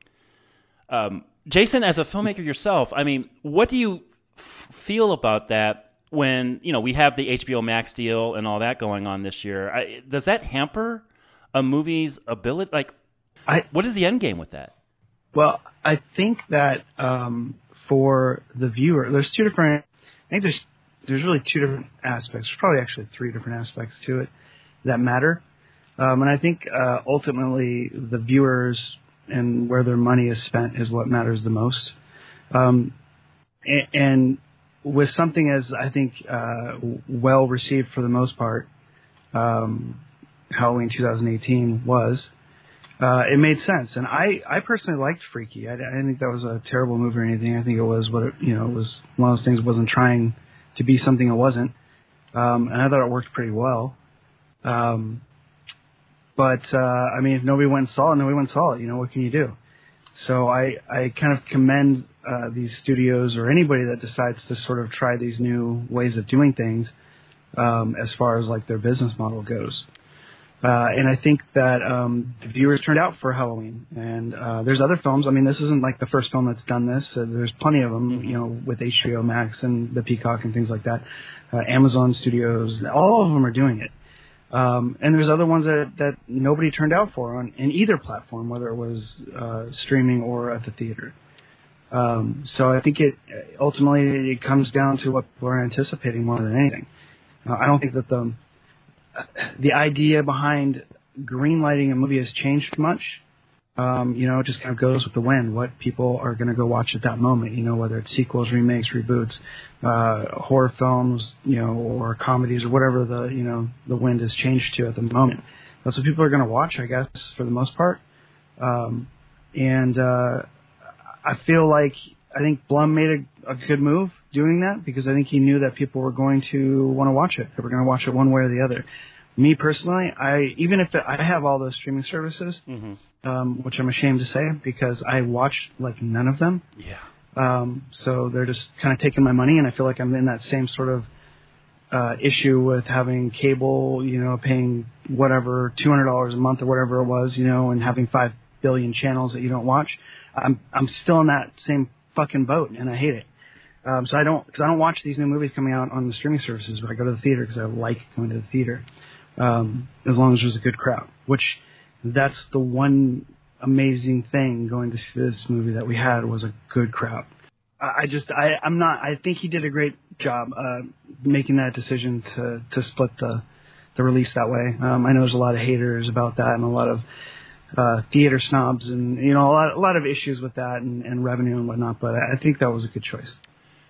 Um, Jason, as a filmmaker yourself, I mean, what do you f- feel about that when, you know, we have the HBO Max deal and all that going on this year? I, does that hamper a movie's ability? Like, I what is the end game with that? Well, I think that um, for the viewer, there's two different. I think there's there's really two different aspects. There's probably actually three different aspects to it that matter. Um, and I think uh, ultimately the viewers and where their money is spent is what matters the most. Um, and, and, with something as I think uh, well received for the most part, um, Halloween 2018 was. Uh, it made sense, and I, I personally liked Freaky. I, I didn't think that was a terrible movie or anything. I think it was what it, you know it was one of those things. wasn't trying to be something it wasn't, um, and I thought it worked pretty well. Um, but uh, I mean, if nobody went and saw it, nobody went and saw it. You know, what can you do? So I I kind of commend uh, these studios or anybody that decides to sort of try these new ways of doing things um, as far as like their business model goes. Uh, and I think that um, the viewers turned out for Halloween. And uh, there's other films. I mean, this isn't like the first film that's done this. Uh, there's plenty of them, you know, with HBO Max and the Peacock and things like that. Uh, Amazon Studios, all of them are doing it. Um, and there's other ones that, that nobody turned out for on in either platform, whether it was uh, streaming or at the theater. Um, so I think it ultimately it comes down to what are anticipating more than anything. Uh, I don't think that the the idea behind greenlighting a movie has changed much. Um, you know, it just kind of goes with the wind. What people are going to go watch at that moment. You know, whether it's sequels, remakes, reboots, uh, horror films, you know, or comedies or whatever the you know the wind has changed to at the moment. That's what people are going to watch, I guess, for the most part. Um, and uh, I feel like I think Blum made a, a good move doing that because I think he knew that people were going to want to watch it. They were going to watch it one way or the other. Me personally, I even if I have all those streaming services, Mm-hmm. Um, which I'm ashamed to say because I watch like none of them. Yeah. Um, so they're just kind of taking my money, and I feel like I'm in that same sort of uh, issue with having cable, you know, paying whatever two hundred dollars a month or whatever it was, you know, and having five billion channels that you don't watch. I'm I'm still in that same fucking boat, and I hate it. Um, so I don't because I don't watch these new movies coming out on the streaming services, but I go to the theater because I like going to the theater. Um, as long as there's a good crowd, which that's the one amazing thing going to see this movie that we had was a good crowd. I just I I'm not I think he did a great job uh, making that decision to to split the the release that way. Um, I know there's a lot of haters about that and a lot of uh, theater snobs and you know a lot a lot of issues with that and, and revenue and whatnot. But I think that was a good choice.